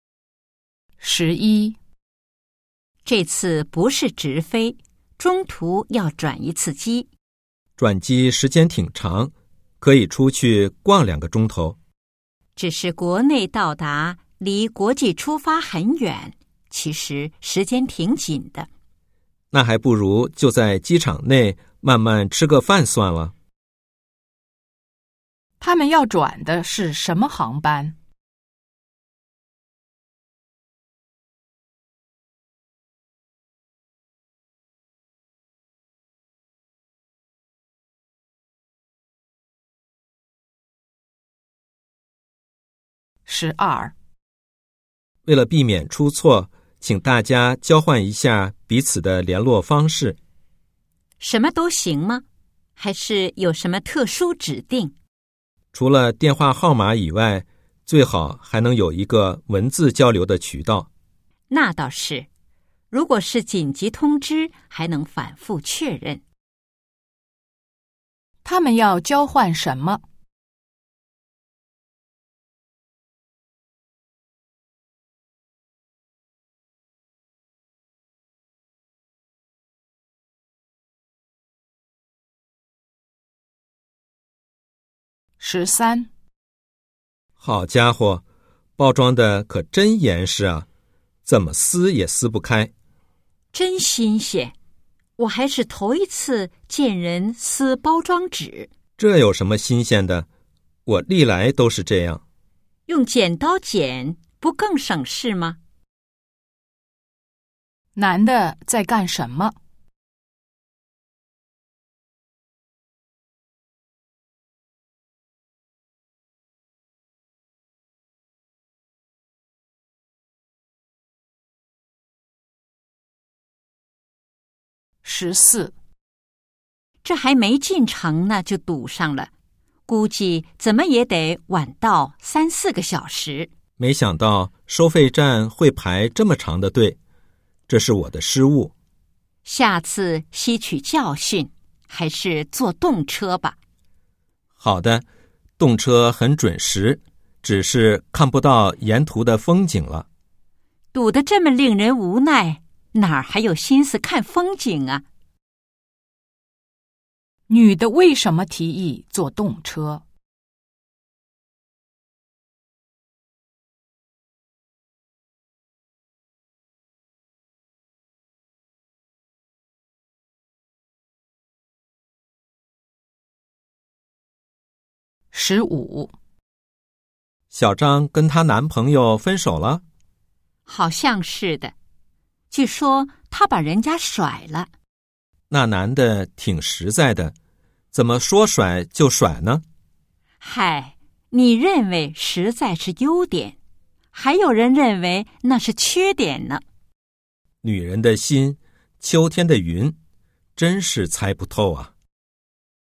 十一，这次不是直飞，中途要转一次机。转机时间挺长，可以出去逛两个钟头。只是国内到达离国际出发很远，其实时间挺紧的。那还不如就在机场内慢慢吃个饭算了。他们要转的是什么航班？十二，为了避免出错，请大家交换一下彼此的联络方式。什么都行吗？还是有什么特殊指定？除了电话号码以外，最好还能有一个文字交流的渠道。那倒是，如果是紧急通知，还能反复确认。他们要交换什么？十三，好家伙，包装的可真严实啊，怎么撕也撕不开。真新鲜，我还是头一次见人撕包装纸。这有什么新鲜的？我历来都是这样。用剪刀剪不更省事吗？男的在干什么？十四，这还没进城呢，就堵上了，估计怎么也得晚到三四个小时。没想到收费站会排这么长的队，这是我的失误。下次吸取教训，还是坐动车吧。好的，动车很准时，只是看不到沿途的风景了。堵得这么令人无奈。哪儿还有心思看风景啊？女的为什么提议坐动车？十五，小张跟她男朋友分手了，好像是的。据说她把人家甩了，那男的挺实在的，怎么说甩就甩呢？嗨，你认为实在是优点，还有人认为那是缺点呢。女人的心，秋天的云，真是猜不透啊。